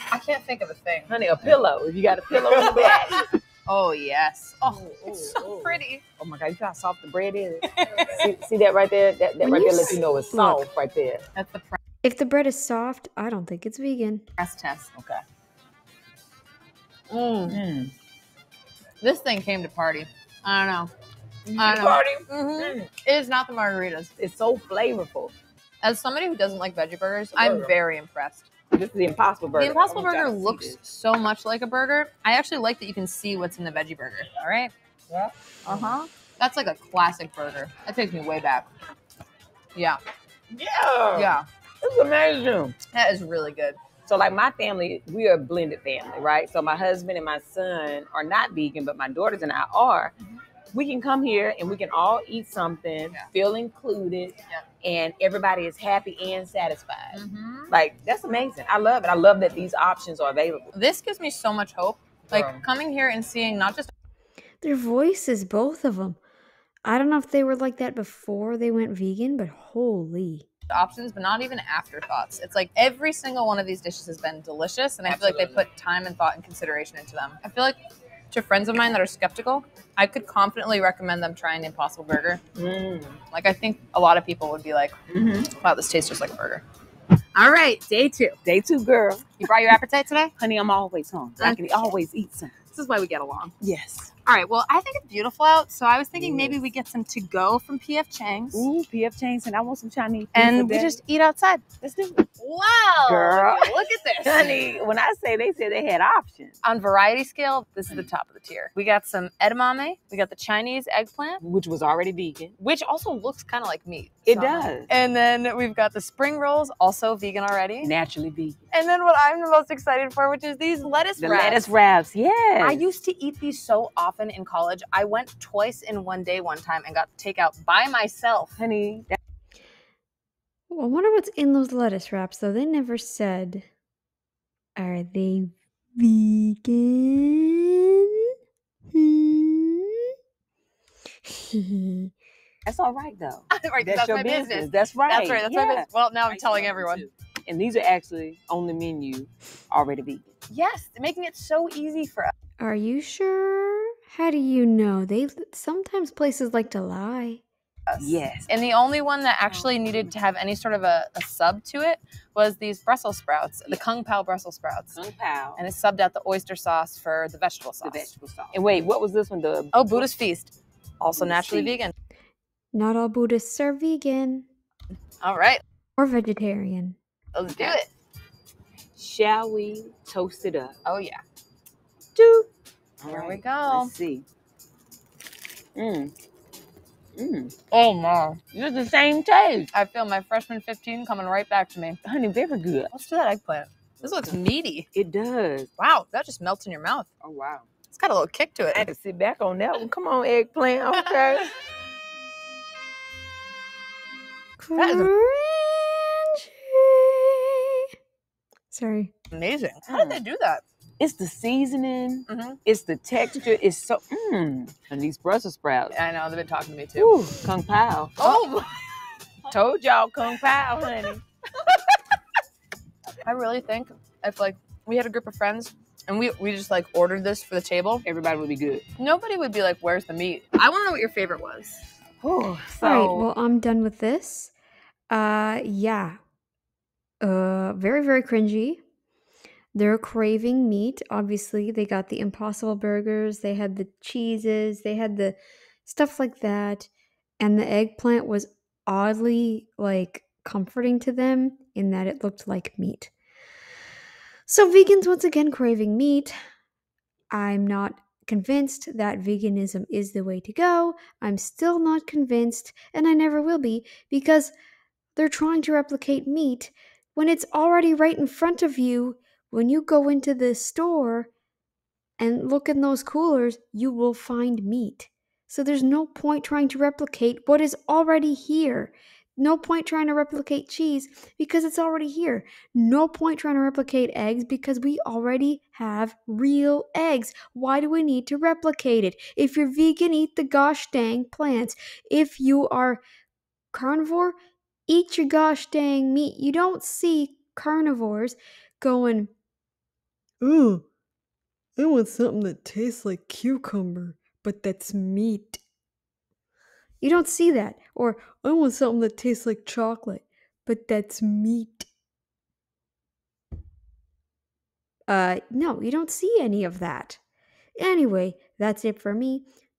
I can't think of a thing. Honey, a pillow. If you got a pillow in the back. Oh yes. Oh, Ooh, it's so ooh. pretty. Oh my God, you see how soft the bread is? see, see that right there? That, that right there lets you know it's s- look. soft right there. That's the if the bread is soft i don't think it's vegan press test. Okay. Mm. Mm. This thing came to party. I don't know. I don't know. Party. Mhm. Mm. It is not the margaritas. It's so flavorful. As somebody who doesn't like veggie burgers, I'm very impressed. This is the Impossible Burger. The Impossible y'all Burger looks so much like a burger. I actually like that you can see what's in the veggie burger. All right. Yeah. Uh huh. That's like a classic burger. That takes me way back. Yeah. Yeah. Yeah. It's amazing. That is really good. So, like my family, we are a blended family, right? So, my husband and my son are not vegan, but my daughters and I are. We can come here and we can all eat something, Yeah. feel included, Yeah. and everybody is happy and satisfied. Mm-hmm. Like, that's amazing. I love it. I love that these options are available. This gives me so much hope. Like Girl. coming here and seeing not just Their voices, both of them. I don't know if they were like that before they went vegan, but holy. options, but not even afterthoughts. It's like every single one of these dishes has been delicious, and I feel like they put time and thought and consideration into them. I feel like to friends of mine that are skeptical, I could confidently recommend them trying the Impossible Burger. Mm. Like I think a lot of people would be like, Mm-hmm. "Wow, this tastes just like a burger." All right, day two. Day two, girl. You brought your appetite today. Honey, I'm always hungry. I can always eat something. This is why we get along. Yes. All right. Well, I think it's beautiful out, so I was thinking maybe we get some to go from PF Chang's, Ooh, PF Chang's, and I want some Chinese. and we just eat outside. let's do it. Wow, Girl. look at this, Honey, when I say they said they had options, on variety scale, this is the top of the tier. We got some edamame, we got the Chinese eggplant, which was already vegan. which also looks kind of like meat. It So- does. And then we've got the spring rolls, also vegan already. Naturally vegan. And then what I'm the most excited for, which is these lettuce The wraps. lettuce wraps, yes. I used to eat these so often in college. I went twice in one day one time and got takeout by myself. honey. That, I wonder what's in those lettuce wraps, though. They never said. Are they vegan? Hmm. that's all right though. right, That's, that's your my business. business. That's right. That's right. That's my business. Well, now I'm I telling everyone. too. And these are actually on the menu already vegan. Yes, they're making it so easy for us. Are you sure? How do you know? They sometimes places like to lie. Yes. And the only one that actually needed to have any sort of a, a sub to it was these Brussels sprouts, the Kung Pao Brussels sprouts. Kung Pao. And it subbed out the oyster sauce for the vegetable sauce. the vegetable sauce. And wait, what was this one? The Oh, Buddhist Feast. Also Buddhist naturally Feast. vegan. Not all Buddhists are vegan All right, or vegetarian. let's do it. Shall we toast it up? Oh, yeah. Do. Here we go. Let's see. Mmm. Mmm. Oh, no. You're the same taste. I feel my freshman 15 coming right back to me. Honey, very good. Let's do that eggplant. This looks mm. meaty. It does. Wow, that just melts in your mouth. Oh, wow. It's got a little kick to it. I had it. to sit back on that one. Come on, eggplant. Okay. That is a- Sorry. Amazing. How did mm. they do that? It's the seasoning. Mhm. It's the texture. It's so. Mmm. And these Brussels sprouts. I know, they've been talking to me too. Ooh, Kung Pao. Oh, Told y'all Kung Pao, honey. I really think if like we had a group of friends and we, we just like ordered this for the table, Everybody would be good. nobody would be like, "Where's the meat?" I want to know what your favorite was. Ooh, so, All right, well, I'm done with this. Uh, yeah. Uh, very, very cringy. They're craving meat. Obviously, they got the Impossible Burgers, they had the cheeses, they had the stuff like that. And the eggplant was oddly like comforting to them in that it looked like meat. So, vegans once again craving meat. I'm not convinced that veganism is the way to go. I'm still not convinced, and I never will be, because they're trying to replicate meat when it's already right in front of you. When you go into the store and look in those coolers, you will find meat. So there's no point trying to replicate what is already here. No point trying to replicate cheese because it's already here. No point trying to replicate eggs because we already have real eggs. Why do we need to replicate it? If you're vegan, eat the gosh dang plants. If you are carnivore, eat your gosh dang meat. You don't see carnivores going, Ooh, I want something that tastes like cucumber, but that's meat. You don't see that. Or I want something that tastes like chocolate, but that's meat. Uh, no, you don't see any of that. Anyway, that's it for me.